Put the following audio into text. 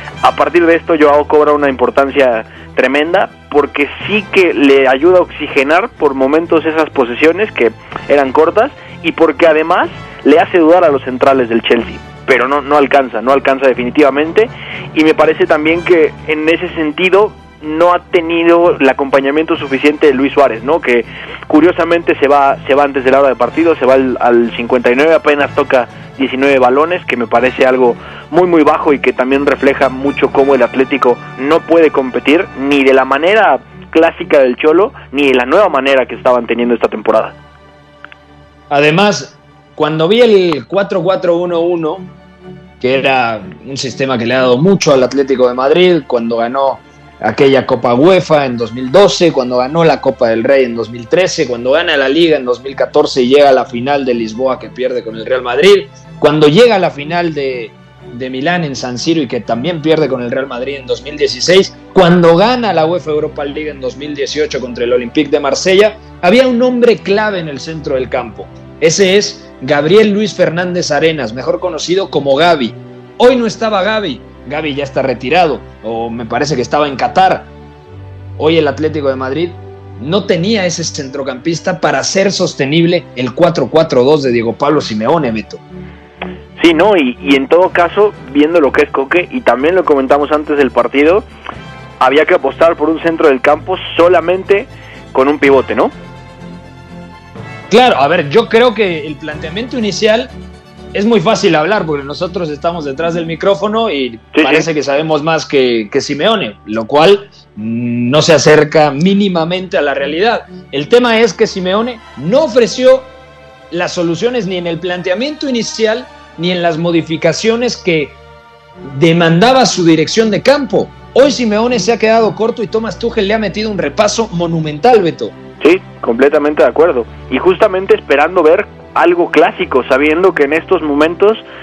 a partir de esto Joao cobra una importancia tremenda, porque sí que le ayuda a oxigenar por momentos esas posesiones que eran cortas, y porque además le hace dudar a los centrales del Chelsea pero no, no alcanza, no alcanza definitivamente. Y me parece también que en ese sentido no ha tenido el acompañamiento suficiente de Luis Suárez, ¿no? Que curiosamente se va, se va antes de la hora de partido, se va al, al 59, apenas toca 19 balones, que me parece algo muy muy bajo y que también refleja mucho cómo el Atlético no puede competir ni de la manera clásica del Cholo, ni de la nueva manera que estaban teniendo esta temporada. Además, cuando vi el 4-4-1-1, que era un sistema que le ha dado mucho al Atlético de Madrid cuando ganó aquella Copa UEFA en 2012, cuando ganó la Copa del Rey en 2013, cuando gana la Liga en 2014 y llega a la final de Lisboa que pierde con el Real Madrid, cuando llega a la final de, de Milán en San Siro y que también pierde con el Real Madrid en 2016, cuando gana la UEFA Europa League en 2018 contra el Olympique de Marsella, había un hombre clave en el centro del campo. Ese es Gabriel Luis Fernández Arenas, mejor conocido como Gaby. Hoy no estaba Gaby, Gaby ya está retirado, o me parece que estaba en Qatar. Hoy el Atlético de Madrid no tenía ese centrocampista para hacer sostenible el 4-4-2 de Diego Pablo Simeone, Beto. Sí, no, y, y, en todo caso, viendo lo que es Coque, y también lo comentamos antes del partido, había que apostar por un centro del campo solamente con un pivote, ¿no? Claro, a ver, yo creo que el planteamiento inicial es muy fácil hablar porque nosotros estamos detrás del micrófono y parece que sabemos más que, que, Simeone, lo cual no se acerca mínimamente a la realidad. El tema es que Simeone no ofreció las soluciones ni en el planteamiento inicial ni en las modificaciones que demandaba su dirección de campo. Hoy Simeone se ha quedado corto y Thomas Tuchel le ha metido un repaso monumental, Beto. Sí, completamente de acuerdo. Y justamente esperando ver algo clásico, sabiendo que en estos momentos